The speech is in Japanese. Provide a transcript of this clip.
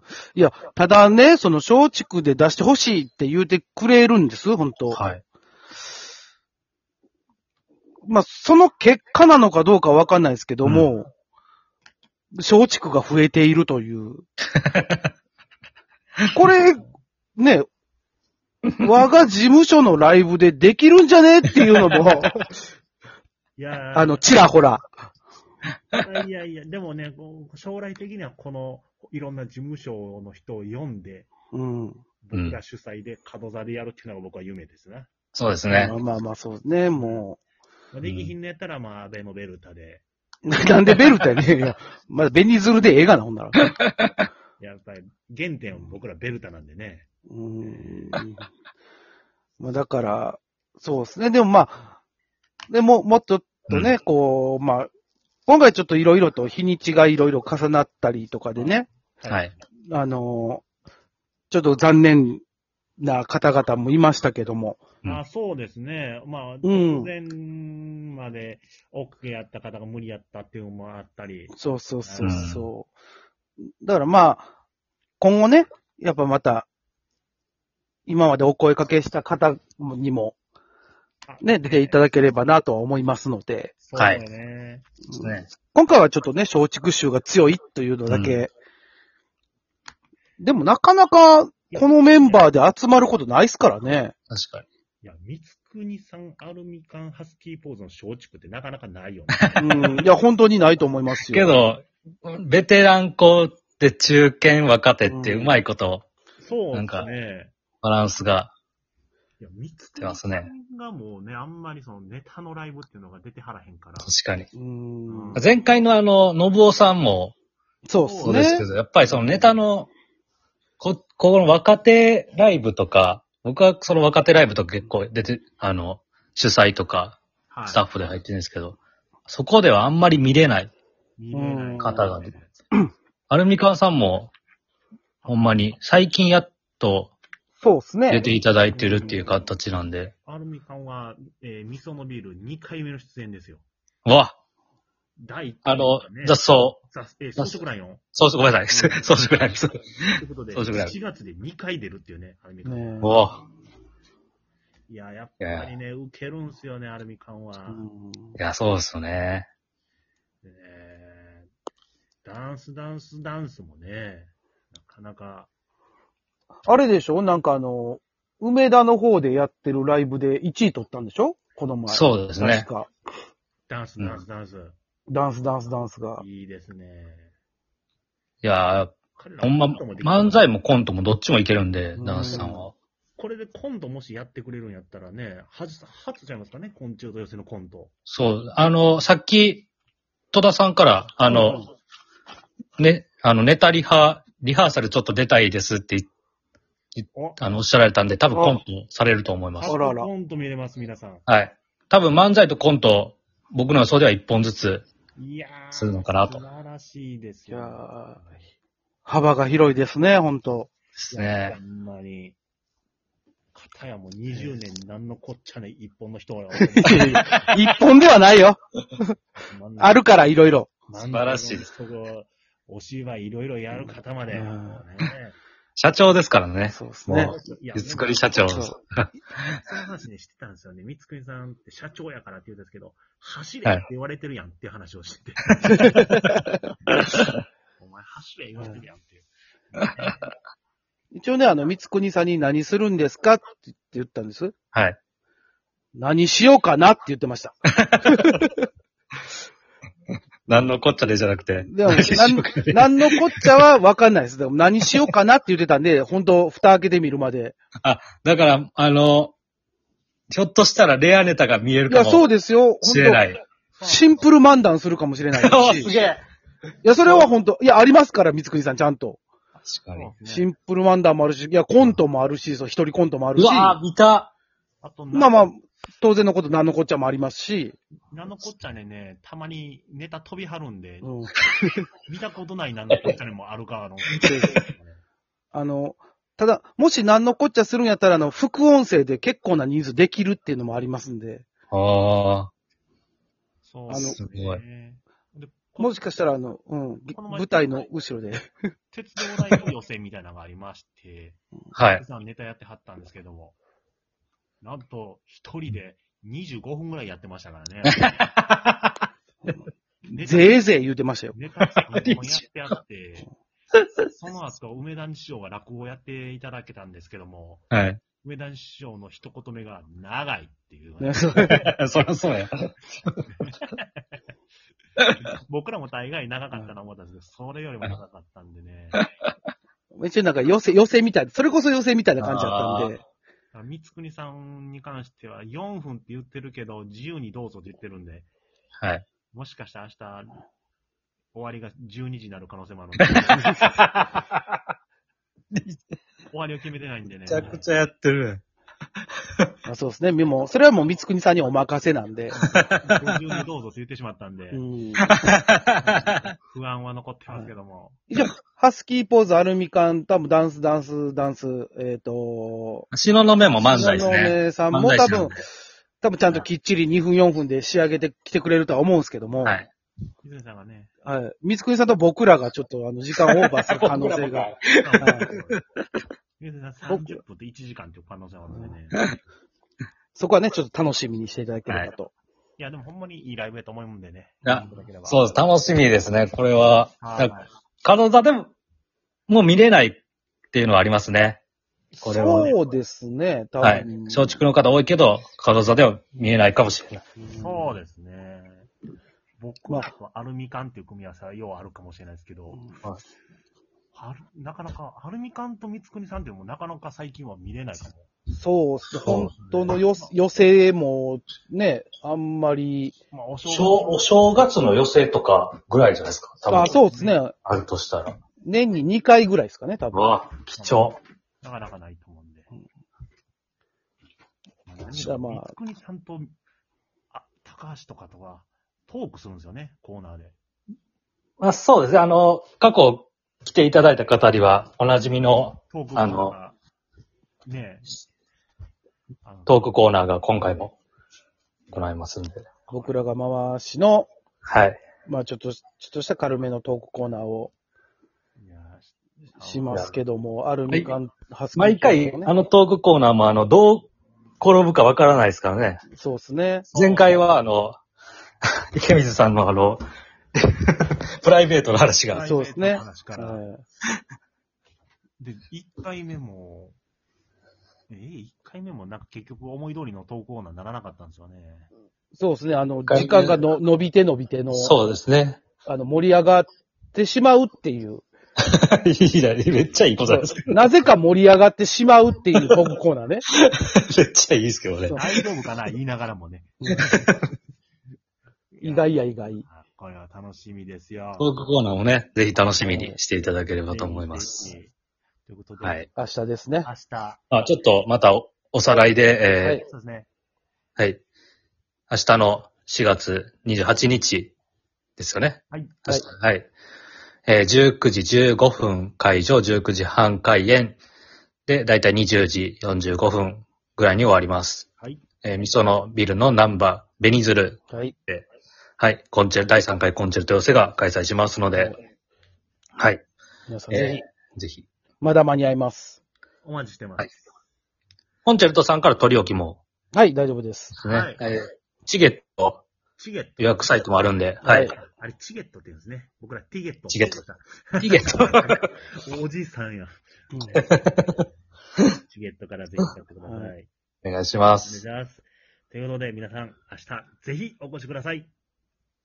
いや、ただね、その、松竹で出してほしいって言うてくれるんです、本当はい。まあ、その結果なのかどうかわかんないですけども、松竹が増えていると いう。これ、ね、我が事務所のライブでできるんじゃねっていうの も、いやーあの、ちらほら。 いやいや、でもね、こう将来的にはこのいろんな事務所の人を読んで、ううん。ん僕が主催で角座でやるっていうのが僕は夢ですな。そうですまね。あまあまあ、そうですね、もまあできひんのやったら、まあ、アベノベルタで、う。 なんでベルタやねんいや。まあ、ベニズルでええがな、ほんな ら。やっぱり原点は僕らベルタなんでね。うーんまあだから、そうですね。でもまあ、でも、もっとね、うんこう、まあ、今回ちょっといろいろと日にちがいろいろ重なったりとかでね、はい。あのーちょっと残念な方々もいましたけども、うんあそうですね。まあ、ん突然まで OK やった方が無理やったっていうのもあったり、そうそうそうそう。だからまあ、今後ね、やっぱまた、今までお声かけした方にも、あね、出ていただければなとは思いますので、そうだよね。そうですね。今回はちょっとね、松竹臭が強いというのだけ。でもなかなか、このメンバーで集まることないっすからね。確かに。いや、三国さんアルミ缶ハスキーポーズの松竹ってなかなかないよね。うん。いや、本当にないと思いますけよ。ど、ベテラン校って中堅若手ってううんまいこと、そうなんでかすね。バランスが。いや、三てまつすねがもうね、あんまりそのネタのライブっていうのが出てはらへんから。確かに。うん。前回のあの、信夫さんもそうそっうですすけね。ど、やっぱりそのネタの、こ、ここの若手ライブとか、僕はその若手ライブとか結構出て、あの、主催とか、はいスタッフで入ってるんですけど、そこではあんまり見れない。見れなうんい方がねアルミカワさんも、ほんまに、最近やっとそうっす出ね。ていただいてるっていう形なんで、アルミ缶は、えー、味噌のビール2回目の出演ですよ。うわ、第1あの、雑ザ・草、ザ・えー、装飾欄よ。そうそう、ごめんなさい。う んそうそう、ごめんなさい。ということで、装飾欄7月で2回出るっていうね、アルミ缶。ねおぉ。いや、やっぱりね、受けるんすよね、アルミ缶は。ういんや、そうですよね。ねダンス、ダンス、ダンスもね、なかなか、あれでしょなんかあの、梅田の方でやってるライブで1位取ったんでしょこの前。そうですね確か。ダンス、ダンス、ダンス、ダンスダンスダンスが。いいですね。いやー、彼らほんま、コントもできる漫才もコントもどっちもいけるんで、ダンスさんは。これでコントもしやってくれるんやったらね、はず、はずちゃいますかね、昆虫と寄せのコント。そう、あの、さっき、戸田さんから、あの、ね、あの、ネタリハ、リハーサルちょっと出たいですってい、いおあの、おっしゃられたんで、多分コントされると思いますあ。ららコント見れます、皆さん。はい。多分漫才とコント、僕の予想では一本ずつ。いやー、するのかなと素晴らしいですいやよ。ー幅が広いですね、本で当すいやねほ。んまに。片やもう20年何のこっちゃね、一本の人が。。一本ではないよ。 あるから、いろいろ。素晴らしいですそこ、お芝居いろいろやる方まで。うんね社長ですからね。そうですねねも。いやゆつくり社長。そうその話ね、してたんですよね。三つくりさんって社長やからって言うんですけど、走れって言われてるやんっていう話を してて。お前走れ言われてるやんっていう。一応ね、あの、三つ国さんに何するんですかって言ったんです。はい。何しようかなって言ってました。何のこっちゃでじゃなくて。でも、なん、何のこっちゃは分かんないです。でも、何しようかなって言ってたんで、本当蓋開けてみるまで。だから、あの、ひょっとしたらレアネタが見えるいかや、そもうですよ。しれな本い。当シンプル漫談するかもしれ ない おし。すいげえ。や、それは本当いや、ありますから、三つ国さん、ちゃんと。確かに。シンプル漫談もあるし、いや、コントもあるし、そう、一人コントもあるうし。わぁ、見た。あと、まあまあ、当然のこと、何のこっちゃもありますし。なんのこっちゃねね、たまにネタ飛びはるんで、うん見たことないなんのこっちゃねもあるからの。 あの、ただ、もし何のこっちゃするんやったら、あの、副音声で結構な人数できるっていうのもありますんで、あそうあでのすごい。でもしかしたら、あの、うん、この前舞台の後ろ で。鉄道大の予選みたいなのがありまして、あ。はい。さんネタやってはったんですけども、なんと、一人で25分ぐらいやってましたからね。ネタぜえぜえ言うてましたよ。ネタ3本やってあって、その後、梅田師匠が落語をやっていただけたんですけども、はい。 梅田師匠の一言目が、長いっていうのがね、 ねそうそりゃそうや。僕らも大概長かったな思ったんですけど、それよりも長かったんでね。一応なんか寄せ、寄せみたい。それこそ寄せみたいな感じだったんで。三つ国さんに関しては、4分って言ってるけど、自由にどうぞって言ってるんで、はい。もしかして明日、終わりが12時になる可能性もあるので。終わりを決めてないんでね。ゃやって る。まあ、そうですね。でも、それはもう三つ国さんにお任せなんで。ご自由にどうぞって言ってしまったんでう、ん。不安は残ってますけども。一応、ハスキーポーズ、アルミ缶、多分ダンス、ダンス、ダンス、えっ、と、篠の目も漫才です篠ね。宮さんも漫才多師なん分で、多分ちゃんときっちり2分4分で仕上げてきてくれるとは思うんですけども。はい。泉さんがね、はい。三つくりさんと僕らがちょっとあの時間オーバーする可能性が。水谷 はいさん30分と1時間っていう可能性もあるんでね。 そこはね、ちょっと楽しみにしていただければと。いや、でもほんまにいいライブやと思うんでね。あ見ていただければそうです。楽しみですね、これは。はい体でも、もう見れないっていうのはありますね。これはねそうですね、多分。はい。松竹の方多いけど、角座では見えないかもしれない。そうですね。僕はアルミ缶っていう組み合わせはようあるかもしれないですけど、はいはるなかなか、アルミ缶と三つ国さんっていうのもなかなか最近は見れないかも。そうっす。そう本当のよ寄せもね、あんまり。まあ、お正お正月の寄席とかぐらいじゃないですか。多分。あ、そうですね。あるとしたら。年に2回ぐらいですかね、多分。わ、貴重。なかなかないと思うんで。じゃあまあ三國さんと、あ、高橋とかとは、トークするんですよね、コーナーで。あ、そうですね。あの、過去来ていただいた方には、おなじみのトークコーナーが、ねえ。あのトークコーナーが今回も行いますんで。僕らが回しの、はい。まあちょっと、ちょっとした軽めのトークコーナーをいやしますけども、アルミ缶、ハスキー毎回、ポーズとかあね、のトークコーナーも、あの、どう転ぶかわからないですからね。そうですね。前回は、あの、 池水さんのあの、 プライベートの話が、そうですね話からはいで、1回目も、ええ、1回目もなんか結局思い通りの投稿にならなかったんです よね。そうですね。あの、回時間がの伸びて伸びての、そうですね。あの、盛り上がってしまうっていう。 いいね。めっちゃいいことなんですけなぜか盛り上がってしまうっていうトークコーナーね。 ど。めっちゃいいですけどねそ。う大丈夫かな言いながらもね。 意外や意外。これは楽しみですよ。トークコーナーもね、ぜひ楽しみにしていただければと思います。ぜひ。ということで、はい。明日ですね。明日、あ、ちょっとまたおおさらいはで、い。そうですね。えーはい。明日の4月28日ですよね。はい。明日はい。えー19時15分会場、19時半開演で、だいたい20時45分ぐらいに終わります。はい。えー、みそのビルのナンバー、ベニズル、はい。はい、コンチェル、第3回コンチェルト寄せが開催しますので、はい、皆さん、えぜひ、ーぜひ。まだ間に合います。お待ちしてまはいす。コンチェルトさんから取り置きもはい、大丈夫です。ですね、はいえーチゲットチゲット。予約サイトもあるんで、はい。はあれ、チゲットって言うんですね。僕らティゲット。チゲット。チゲット。おじいさんや。うん チゲットからぜひ買ってください。おは願いお願いしましす。ます。ということで、皆さん、明日、ぜひお越しください。